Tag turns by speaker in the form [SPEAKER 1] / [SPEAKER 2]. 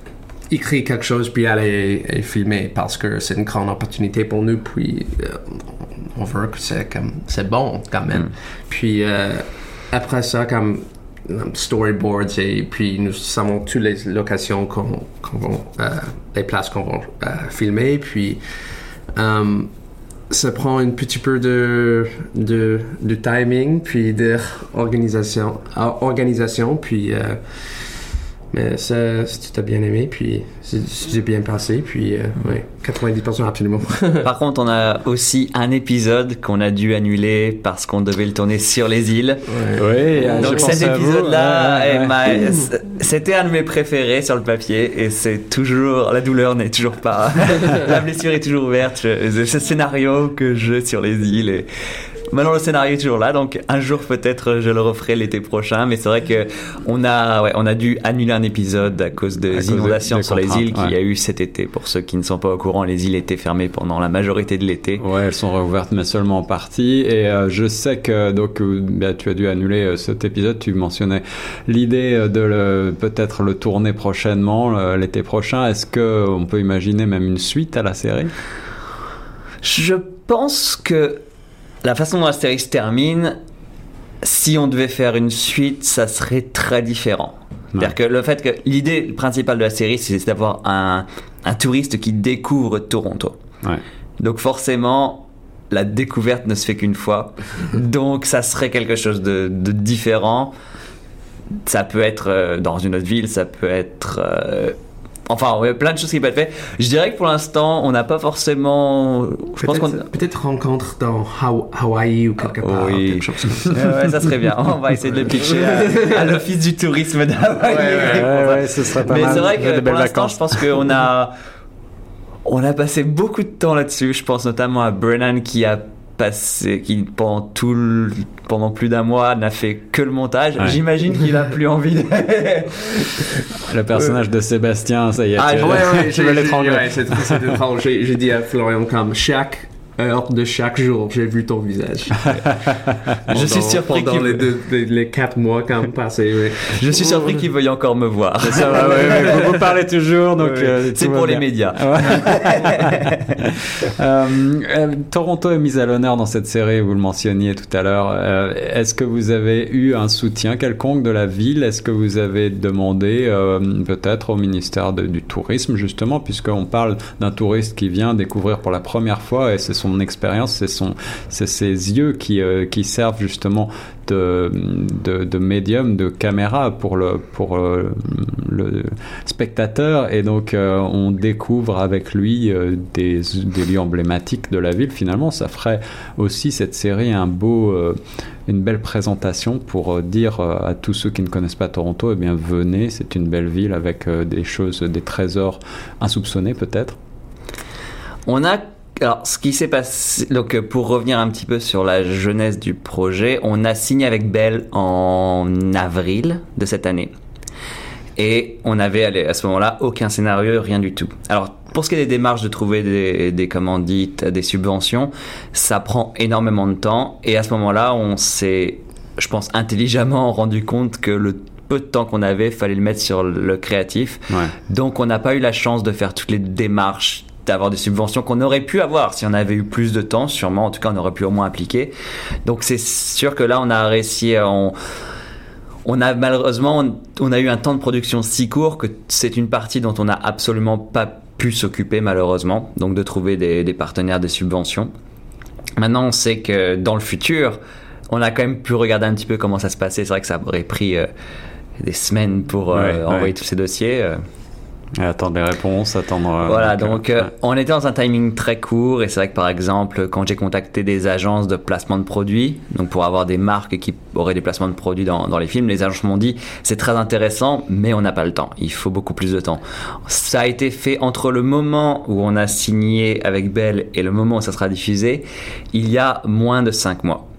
[SPEAKER 1] écrire quelque chose puis aller et filmer parce que c'est une grande opportunité pour nous. Puis euh, on veut que c'est comme c'est bon quand même.
[SPEAKER 2] Mm.
[SPEAKER 1] Puis euh, après ça, comme storyboards et puis nous savons toutes les locations qu'on qu'on va, euh, les places qu'on va filmer. Puis ça prend un petit peu de, de, de timing, puis d'organisation, organisation, puis euh, mais ça, c'est tout a bien aimé, puis c'est c'est bien passé, puis euh, ouais, 90% absolument.
[SPEAKER 2] Par contre, on a aussi un épisode qu'on a dû annuler parce qu'on devait le tourner sur les îles.
[SPEAKER 3] Oui, je
[SPEAKER 2] Donc cet épisode-là,
[SPEAKER 3] Ouais, ouais.
[SPEAKER 2] ma- c'était un de mes préférés sur le papier et c'est toujours la douleur n'est toujours pas, la blessure est toujours ouverte. Je- ce scénario que je sur les îles et maintenant le scénario est toujours là. Donc un jour peut-être je le referai l'été prochain. Mais c'est vrai que on a, ouais, on a dû annuler un épisode à cause des inondations
[SPEAKER 3] des
[SPEAKER 2] sur les îles qu'il y a eu cet été. Pour ceux qui ne sont pas au courant, les îles étaient fermées pendant la majorité de l'été.
[SPEAKER 3] Ouais, elles sont réouvertes, mais seulement en partie. Et euh, je sais que donc euh, bah, tu as dû annuler euh, cet épisode. Tu mentionnais l'idée euh, de le peut-être le tourner prochainement, l'été prochain. Est-ce que on peut imaginer même une suite à la série?
[SPEAKER 2] Je pense que la façon dont la série se termine, si on devait faire une suite, ça serait très différent. C'est-à-dire que le fait que l'idée principale de la série, c'est d'avoir un, un touriste qui découvre Toronto.
[SPEAKER 3] Ouais.
[SPEAKER 2] Donc forcément, la découverte ne se fait qu'une fois. Donc ça serait quelque chose de, de différent. Ça peut être euh, dans une autre ville, ça peut être... euh, Enfin, ouais, plein de choses qui peuvent être faites. Je dirais que pour l'instant, on n'a pas forcément... Je pense qu'on...
[SPEAKER 1] Peut-être peut-être rencontre dans Haw- Hawaï ou quelque part.
[SPEAKER 2] Oui.
[SPEAKER 1] quelque chose comme ça.
[SPEAKER 2] Ouais, ouais, ça serait bien. On va essayer de le pitcher à, à l'office du tourisme d'Hawaï.
[SPEAKER 3] Ouais, ouais, ce serait pas
[SPEAKER 2] Mais
[SPEAKER 3] mal.
[SPEAKER 2] c'est vrai que pour l'instant, je pense qu'on a, on a passé beaucoup de temps là-dessus. Je pense notamment à Brennan qui a passé, qui pendant tout, le- pendant plus d'un mois n'a fait que le montage.
[SPEAKER 3] Ouais.
[SPEAKER 2] J'imagine qu'il a plus envie. De...
[SPEAKER 3] Le personnage de Sébastien, ça y est.
[SPEAKER 1] Ah,
[SPEAKER 3] tu-
[SPEAKER 1] ouais, ouais,
[SPEAKER 3] tu veux l'étrangler.
[SPEAKER 1] Ouais, c'est étrange. J'ai j'ai dit à Florian comme chaque heure de chaque jour, j'ai vu ton visage.
[SPEAKER 2] Je suis surpris
[SPEAKER 1] pendant les, deux- les, les quatre mois comme passé. oui.
[SPEAKER 2] Je suis surpris qu'il veuille encore me voir.
[SPEAKER 3] Ça va, ouais, ouais, vous, vous parlez toujours, donc
[SPEAKER 1] Ouais.
[SPEAKER 3] euh,
[SPEAKER 2] C'est pour les
[SPEAKER 3] bien.
[SPEAKER 2] médias.
[SPEAKER 3] Euh, euh, Toronto est mise à l'honneur dans cette série, vous le mentionniez tout à l'heure. Est-ce que vous avez eu un soutien quelconque de la ville? Est-ce que vous avez demandé peut-être au ministère de- du Tourisme, justement, puisqu'on parle d'un touriste qui vient découvrir pour la première fois et c'est son expérience, c'est son, c'est ses yeux qui, euh, qui servent justement de, de, médium, de caméra pour le, pour euh, le spectateur et donc euh, on découvre avec lui des, des lieux emblématiques de la ville. Finalement, ça ferait aussi cette série un beau, une belle présentation pour dire à tous ceux qui ne connaissent pas Toronto, eh bien venez, c'est une belle ville avec des choses, des trésors insoupçonnés peut-être.
[SPEAKER 2] On a alors ce qui s'est passé donc euh, pour revenir un petit peu sur la jeunesse du projet, on a signé avec Bell en avril de cette année. Et on avait à ce moment-là aucun scénario, rien du tout. Alors pour ce qui est des démarches de trouver des, des commandites, des subventions, ça prend énormément de temps. Et à ce moment-là, on s'est, je pense, intelligemment rendu compte que le peu de temps qu'on avait, fallait le mettre sur le créatif.
[SPEAKER 3] Ouais.
[SPEAKER 2] Donc on n'a pas eu la chance de faire toutes les démarches d'avoir des subventions qu'on aurait pu avoir si on avait eu plus de temps, sûrement. En tout cas, on aurait pu au moins appliquer. Donc c'est sûr que là, on a réussi, à- on, on a malheureusement, on, on a eu un temps de production si court que c'est une partie dont on n'a absolument pas pu s'occuper malheureusement. Donc de trouver des, des partenaires, des subventions. Maintenant, on sait que dans le futur, on a quand même pu regarder un petit peu comment ça se passait. C'est vrai que ça aurait pris euh, des semaines pour euh,
[SPEAKER 3] Ouais,
[SPEAKER 2] envoyer
[SPEAKER 3] ouais.
[SPEAKER 2] tous ces dossiers. euh.
[SPEAKER 3] Et attendre les réponses, attendre. euh,
[SPEAKER 2] Voilà,
[SPEAKER 3] donc,
[SPEAKER 2] donc
[SPEAKER 3] euh,
[SPEAKER 2] euh,
[SPEAKER 3] ouais.
[SPEAKER 2] on était dans un timing très court et c'est vrai que par exemple quand j'ai contacté des agences de placement de produits, donc pour avoir des marques qui auraient des placements de produits dans, dans les films, les agences m'ont dit c'est très intéressant mais on n'a pas le temps, il faut beaucoup plus de temps. Ça a été fait entre le moment où on a signé avec Bell et le moment où ça sera diffusé, il y a moins de 5 mois.